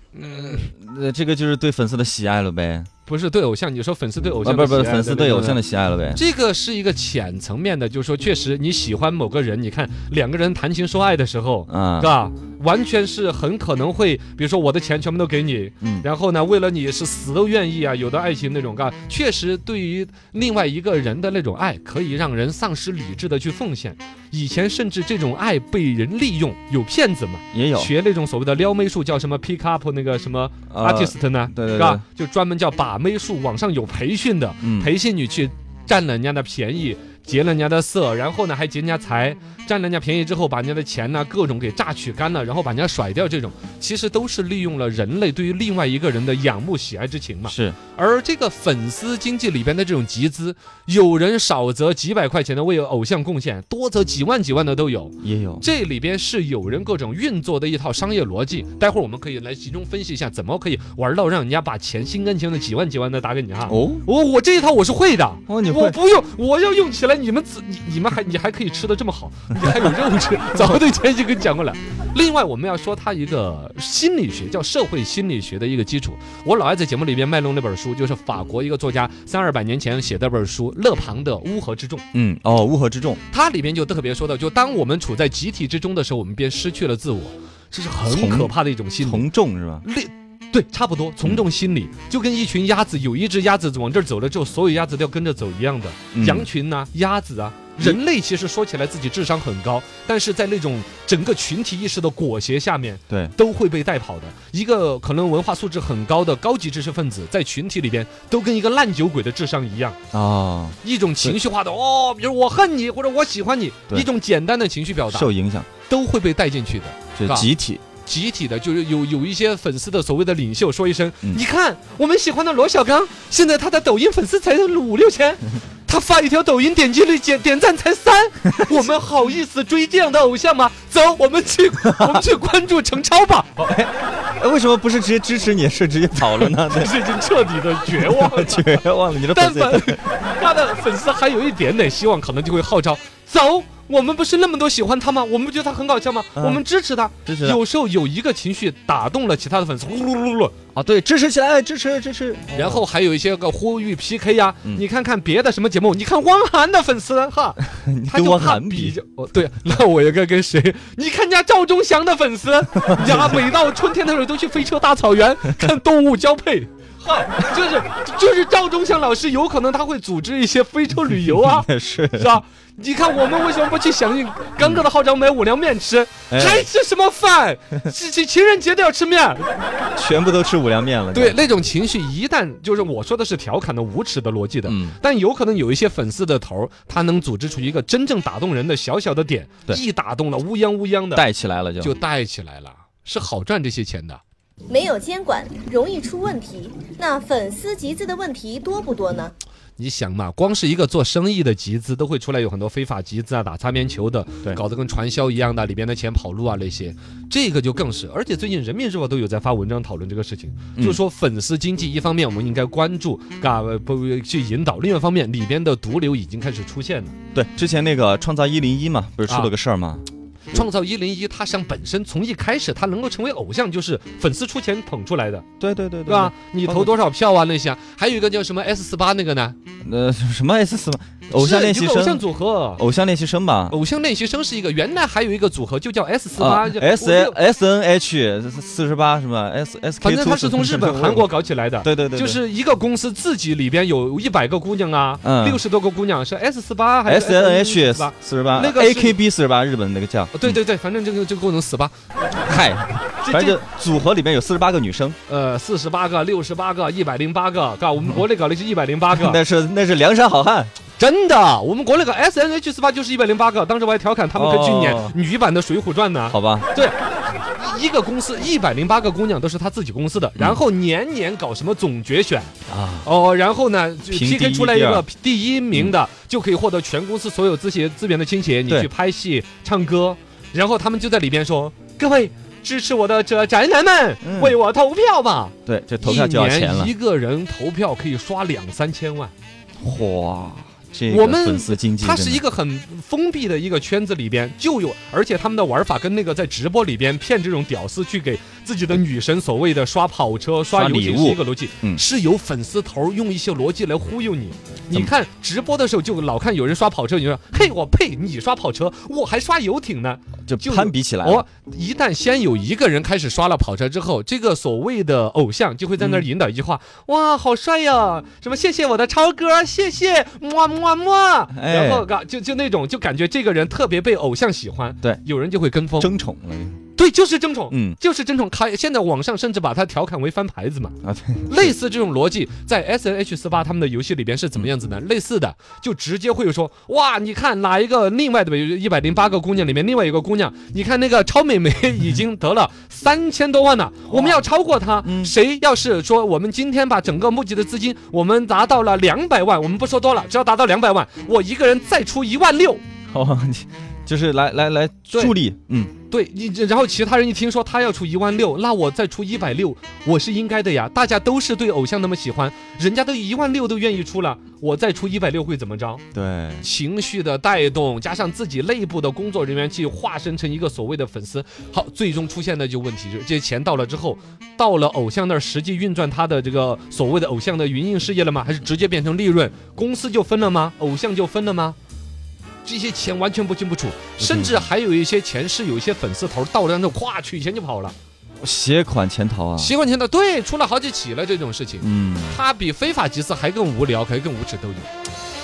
呃，这个就是对粉丝的喜爱了呗，不是对偶像，你说粉丝对偶啊，像不的是喜不爱，是粉丝对偶像的。的喜爱了呗。这个是一个浅层面的，就是说，确实你喜欢某个人，你看两个人谈情说爱的时候，啊是，吧？完全是很可能会，比如说我的钱全部都给你，嗯然后呢，为了你是死都愿意啊，有的爱情那种，嘎，确实对于另外一个人的那种爱，可以让人丧失理智的去奉献。以前甚至这种爱被人利用，有骗子嘛，也有。学那种所谓的撩妹术，叫什么 pick up 那个什么 artist 呢，呃对对是吧？就专门叫把妹术，网上有培训的，嗯，培训你去占了人家的便宜，劫了人家的色，然后呢还劫人家财，占了人家便宜之后把人家的钱呢、各种给榨取干了，然后把人家甩掉，这种其实都是利用了人类对于另外一个人的仰慕喜爱之情嘛。是，而这个粉丝经济里边的这种集资，有人少则几百块钱的为偶像贡献，多则几万几万的都有。也有。这里边是有人各种运作的一套商业逻辑，待会儿我们可以来集中分析一下，怎么可以玩到让人家把钱心甘情愿的几万几万的打给你哈。哦我我这一套我是会的，哦，你我会不用，我要用起来，你们自你你们还你还可以吃的这么好，你还有肉吃，早得前就跟你讲过了。另外，我们要说它一个心理学，叫社会心理学的一个基础。我老爱在节目里边卖弄那本书，就是法国一个作家三二百年前写的本书《勒庞的乌合之众》，嗯哦，乌合之众，它里面就特别说到，就当我们处在集体之中的时候，我们便失去了自我，这是很从可怕的一种心理。从众是吧？类对，差不多，嗯从众心理就跟一群鸭子，有一只鸭子往这儿走了之后，所有鸭子都要跟着走一样的。嗯羊群呐、鸭子啊，人类其实说起来自己智商很高，但是在那种整个群体意识的裹挟下面，对，都会被带跑的。一个可能文化素质很高的高级知识分子，在群体里边都跟一个烂酒鬼的智商一样，哦，一种情绪化的哦，比如我恨你或者我喜欢你，对一种简单的情绪表达受影响，都会被带进去的。这吧集体集体的，就是有有一些粉丝的所谓的领袖说一声，嗯你看我们喜欢的罗小刚，现在他的抖音粉丝才五六千，他发一条抖音点击率点点赞才三，我们好意思追这样的偶像吗？走，我们去我们去关注程超吧，哎，为什么不是直接支持你，是直接跑了 呢？。这是已经彻底的绝望了绝望了，你的粉但丝凡也他的粉丝还有一点点希望，可能就会号召走。我们不是那么多喜欢他吗？我们不觉得他很搞笑吗？嗯我们支持他。支持他有时候有一个情绪打动了其他的粉丝，呼噜噜噜噜，啊，对，支持起来，支持支持。然后还有一些个呼吁 PK 呀、嗯你看看别的什么节目，你看汪涵的粉丝哈， 你他跟就我怕喊比比，较，哦对， 那我也该跟谁？你看人家赵忠祥的 粉丝，人家每到春天的时候都去飞车大草原看动物交 配。嗨， 就是就是赵忠祥老师，有可能他会组织一些非洲旅游啊， 是是吧？你看我们为什么不去响应刚哥的号召买五粮面吃？哎还吃什么 饭？情情情人节都要吃面，全部都吃五粮面了。对，那种情绪，一旦就是我说的是调侃的、无耻的逻辑的，嗯但有可能有一些粉丝的头儿，他能组织出一个真正打动人的小小的点，对一打动了，乌泱乌泱的带起来了就就带起来了，是好赚这些钱的。没有监管，容易出问题。那粉丝集资的问题多不多呢？你想嘛，光是一个做生意的集资，都会出来有很多非法集资啊、打擦边球的对，搞得跟传销一样的，里边的钱跑路啊那些，这个就更是。而且最近人民日报都有在发文章讨论这个事情，嗯就说粉丝经济一方面我们应该关注，嘎不去引导；另外一方面，里边的毒瘤已经开始出现了。对。之前那个创造一零一嘛，不是出啊了个事儿吗？创造一零一，它像本身从一开始它能够成为偶像，就是粉丝出钱捧出来的，对对对对吧？？你包投括多少票啊那些啊，还有一个叫什么 S 四八那个呢，呃， 什么 S 四嘛，偶像是练一习个偶像生，组合。偶像练习生吧。偶像练习生是一个，原来还有一个组合就叫 S 四八啊，S 我 S N H 四十八什么 S S K，反正它是从日本、韩国搞起来的。对对对对就是一个公司自己里边有一百个姑娘啊，嗯六十多个姑娘是 S 四八还是 S N H 吧？四十八，那个是 A K B 四十八，日本那个叫嗯哦对对对，反正这个这个功能死吧，嗨，这反正这就组合里面有四十八个女生，呃四 十八个、六十八个、一百零八个，嘎，我们国内搞的是一百零八个，那是那是梁山好汉，真的，我们国内个 S N H 四八就是一百零八个，当时我还调侃他们可以去演哦女版的《水浒传》呢。好吧，对，一个公司一百零八个姑娘都是他自己公司的，然嗯后年年搞什么总决选啊，哦，然后呢就评第 PK 一出来一第个二嗯第一名的，就可以获得全公司所有资协资源的倾斜，你对去拍戏、唱歌，然后他们就在里边说：“各位支持我的这宅男们，嗯为我投票吧！”对，这投票就要钱了一年一，个人投票可以刷两三千万。哇，这个啊我们粉丝经济它真是的一个很封闭的一个圈子里边就有，而且他们的玩法跟那个在直播里边骗这种屌丝去给自己的女神所谓的刷跑车、刷刷游礼戏物是一个逻辑，嗯是有粉丝头用一些逻辑来忽悠你。你看直播的时候就老看有人刷跑车，你说嘿我呸，你刷跑车，我还刷游艇呢。就攀比起来哦了，，一旦先有一个人开始刷了跑车之后，这个所谓的偶像就会在那儿引导一句话：“嗯哇，好帅呀！什么谢谢我的超哥，谢谢，么么么。”哎然后嘎就就那种就感觉这个人特别被偶像喜欢，对有人就会跟风，争宠了，对，就是争宠，嗯就是争宠。开现在网上甚至把他调侃为翻牌子嘛，啊，对类似这种逻辑，在 S N H 四八他们的游戏里边是怎么样子呢？类似的，就直接会有说，哇，你看哪一个另外的一百零八个姑娘里面，另外一个姑娘，你看那个超美眉已经得了三千多万了，我们要超过她。谁要是说我们今天把整个募集的资金，我们达到了两百万，我们不说多了，只要达到两百万，我一个人再出一万六。哦， 就是来来来助力，嗯，对你，然后其他人一听说他要出一万六，那我再出一百六，我是应该的呀。大家都是对偶像那么喜欢，人家都一万六都愿意出了，我再出一百六会怎么着？对，情绪的带动，加上自己内部的工作人员去化身成一个所谓的粉丝，好，最终出现的就问题就是这些钱到了之后，到了偶像那儿实际运转他的这个所谓的偶像的云印事业了吗？还是直接变成利润？公司就分了吗？偶像就分了吗？这些钱完全不清不楚，甚至还有一些钱是有一些粉丝头到了那儿咵取钱就跑了，携款潜逃啊，习惯性的对出了好几起了这种事情。嗯，它比非法集资还更无聊，还更无耻都有。